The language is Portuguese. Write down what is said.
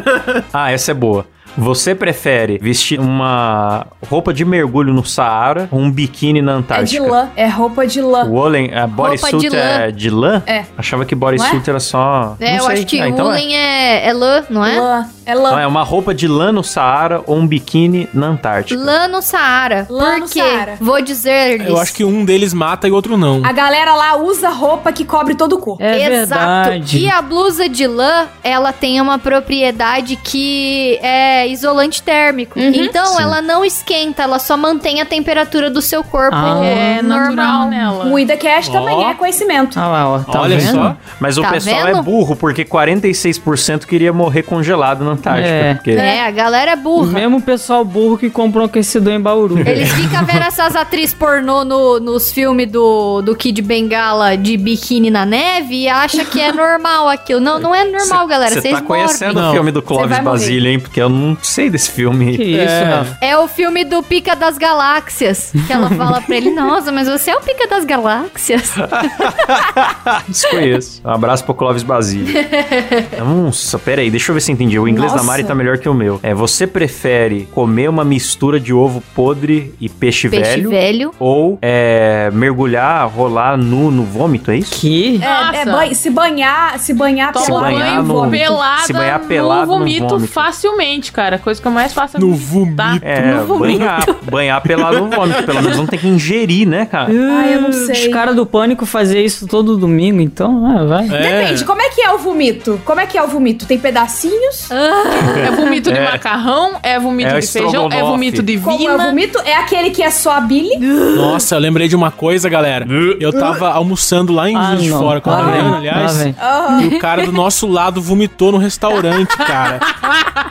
Ah, essa é boa. Você prefere vestir uma roupa de mergulho no Saara ou um biquíni na É de Antártica? lã. É roupa de lã. O Woolen, a bodysuit de é de lã? É. Achava que bodysuit era só. É, não eu sei. acho que Ah, o então é. Ulen é. é lã, não é? Lã, Lã. É Então lã. é uma roupa de lã no Saara ou um biquíni na Antártica. no Saara. Lã Por no quê? Saara. Vou dizer Eu acho que um deles mata e o outro não. A galera lá usa roupa que cobre todo o corpo. É Exato. verdade. E a blusa de lã, ela tem uma propriedade que é isolante térmico. Então Sim. ela não esquenta, ela só mantém a temperatura do seu corpo. Ah. É natural nela. O Ida Cash Ó. também é conhecimento. Ah lá, ó. Tá Olha vendo? só. Mas o Tá pessoal vendo? é burro, porque 46% queria morrer congelado na Antártica. É. porque- É, a galera é O burra. mesmo pessoal burro que comprou um aquecedor em Bauru. Eles ficam vendo essas atrizes pornô no- nos filmes do, do Kid Bengala de biquíni na neve e acha que é normal aquilo. Não, não é normal, galera. Você Vocês tá conhecendo morrem. o Não. filme do Clóvis vai morrer. Basílio, hein? Porque eu não sei desse Que filme. isso, É. Rafa. É o filme do Pica das Galáxias. Que ela fala pra ele, nossa, mas você é o Pica das Galáxias. Desconheço. Um abraço pro Clóvis Basílio. Nossa, peraí, deixa eu ver se eu entendi. O inglês da Nossa. Mari tá melhor que o meu. É, você prefere comer uma mistura de ovo podre e peixe, Peixe velho? velho. Ou é, mergulhar, rolar nu no vômito, é isso? Que? É, é Nossa. banho- se banhar, se banhar, Toma Se pelo banhar banho, no- vômito. pelada, se banhar pelado no no vomito vômito. facilmente, cara. Coisa que eu mais faço é No vomitar. vomito. É, banhar, banhar pelado no vômito. Pelo menos não tem que ingerir, né, cara? Ai, eu não sei. Os caras do pânico faziam isso todo domingo, então, ah, vai. Depende, como é que é o vomito? Como é que é o vomito? Tem pedacinhos? É vomito de É. macarrão, é vomito É o de feijão, é estrogonofe. vomito de Como é o vina. vomito? É aquele que é só a bile? Nossa, eu lembrei de uma coisa, galera. Eu tava almoçando lá em Ah, Juiz de não. Fora com a Lá vem, Mariana, lá aliás. vem. Aham. E o cara do nosso lado vomitou no restaurante, cara.